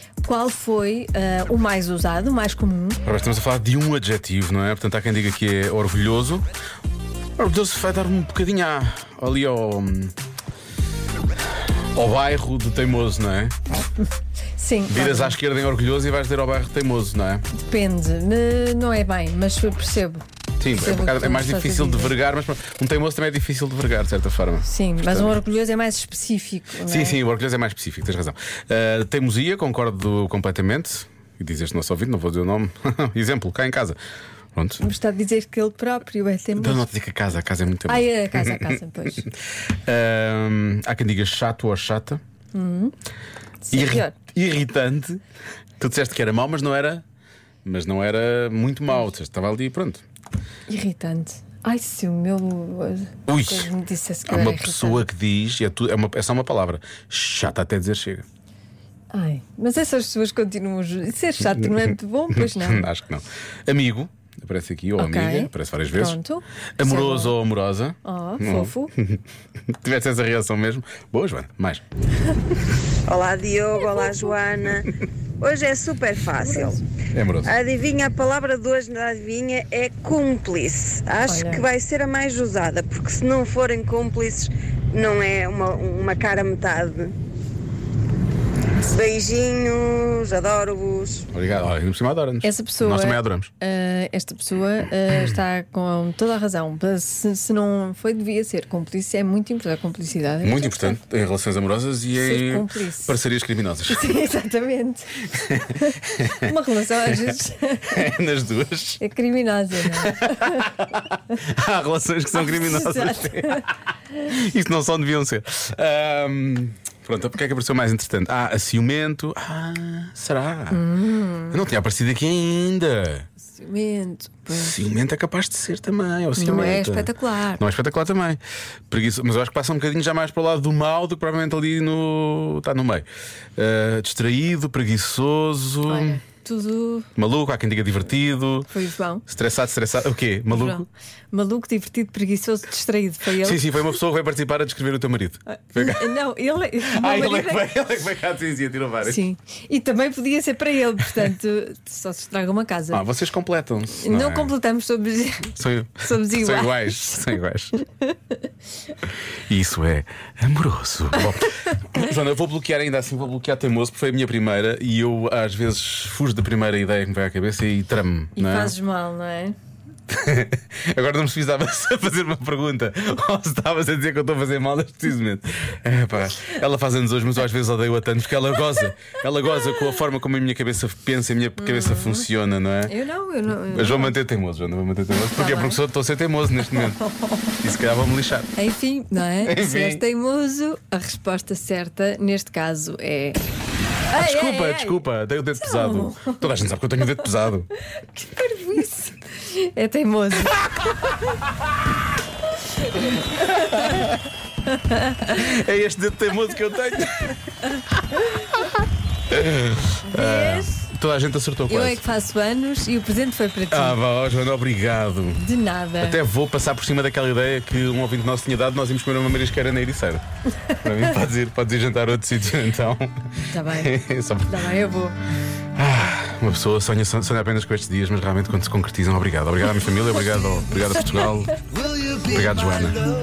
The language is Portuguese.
Qual foi ah, o mais usado, o mais comum? Ora, bem, estamos a falar de um adjetivo, não é? Portanto, há quem diga que é orgulhoso. Orgulhoso vai dar um bocadinho à- ali ao. hum, ao bairro do teimoso, não é? Sim, Viras à olha, esquerda em orgulhoso e vais ter ao bairro teimoso, não é? depende. Ne- Não é bem, mas percebo. Sim, é, um Percebo o bocado- que é tu mais estás a difícil de dizer. vergar, mas pronto, um teimoso também é difícil de vergar, de certa forma. Sim, mas um orgulhoso é mais específico. não Sim, é? sim, o orgulhoso é mais específico, tens razão. Uh, teimosia, concordo completamente. E diz este nosso ouvido, não vou dizer o nome. Exemplo, cá em casa. Pronto. Mas está a dizer que ele próprio é Então não teimoso. te digo que a casa, a casa é muito teimosa. Ah, é a casa, a casa, pois. Ahm, há quem diga chato ou chata. Sim, Irri- pior. irritante. Tu disseste que era mau, mas não era. Mas não era muito mau. Disseste, Estava ali e pronto. Irritante. Ai, se o meu. Ui! coisa me dissesse que Há eu uma era pessoa que diz, e é, tu- é uma- é só uma palavra, chata até dizer chega. irritante. Ai, mas essas pessoas continuam. ju- Ser chato não é muito bom, pois não. Acho que não. Amigo, aparece aqui, ou Ok. amiga, aparece várias vezes. Pronto. Amoroso Isso é ou amorosa. Oh, Não. fofo. Tiveste essa reação mesmo. Boa, Joana, mais. Olá Diogo, olá Joana. Hoje é super fácil. É amoroso. Ah. Adivinha, a palavra de hoje na adivinha é cúmplice. Acho Olha. que vai ser a mais usada, porque se não forem cúmplices, não é uma, uma cara metade. Beijinhos, adoro-vos. Obrigado. Olha, ainda por cima adora-nos. Essa pessoa. Nós também adoramos. ah, esta pessoa ah, está com toda a razão. Se, se não foi, devia ser cúmplice. É muito importante a cumplicidade. é Muito importante em relações amorosas e Ser em cúmplice. parcerias criminosas. Sim, Exatamente. Uma relação às vezes Nas duas. é criminosa, não é? Há relações que são criminosas. Ah, Exato. Isso não só deviam ser. Ahm, pronto, porque é que apareceu mais interessante? Ah, a ciumento. Ah, será? Hum. Eu não tinha aparecido aqui ainda. Ciumento, pois. Ciumento é capaz de ser também. Não Ou é ciumenta. espetacular. Não é espetacular também. Preguiça- mas eu acho que passa um bocadinho já mais para o lado do mal do que provavelmente ali no. está no meio. Ah, distraído, preguiçoso, Olha, tudo maluco, há quem diga divertido. foi o João. Estressado, estressado. O quê? Maluco? João. Maluco, divertido, preguiçoso, distraído. Foi ele. Sim, sim, foi uma pessoa que veio participar a descrever o teu marido. Não, ele. o meu Ah, ele é marido que veio, ele é que veio cá dizer, sim, tirou várias. Sim. E também podia ser para ele, portanto, só se estraga uma casa. Ah, vocês completam-se. não é? completamos sobre. São, Somos são iguais. iguais. São iguais. Isso é amoroso. Bom, Joana, eu vou bloquear ainda assim, vou bloquear teimoso, porque foi a minha primeira e eu às vezes fujo da primeira ideia que me vem à cabeça e tramo. E não é? fazes mal, não é? Agora não me estavas a fazer uma pergunta ou se estavas a dizer que eu estou a fazer mal neste precisamente. Epá, ela faz anos hoje, mas eu às vezes odeio-a tanto porque ela goza. Ela goza com a forma como a minha cabeça pensa e a minha cabeça funciona, não é? Uhum. Eu não, eu não. eu Mas vou não. manter teimoso, Joana, vou manter teimoso. Porque bem. é porque sou- estou a ser teimoso neste momento. E se calhar vou-me lixar. Enfim, não é? Enfim. Se és teimoso, a resposta certa neste caso é. Ai, Desculpa, ai, ai, desculpa, tenho o dedo pesado. Toda a gente sabe que eu tenho o dedo pesado. Que carvice! É teimoso. É este dedo teimoso que eu tenho. Vês? Ah, Toda a gente acertou Eu é quase. que faço anos e o presente foi para ti. Ah, vá, ó, Joana, obrigado. De nada. Até vou passar por cima daquela ideia que um ouvinte nosso tinha dado, nós íamos comer uma marisqueira na Ericeira. Para mim, podes ir, podes ir jantar a outro sítio, então. Tá bem. Só- Tá bem, eu vou. Uma pessoa sonha, sonha apenas com estes dias, mas realmente quando se concretizam, obrigado. Obrigado à minha família, obrigado, ao- obrigado a Portugal. Obrigado, Joana.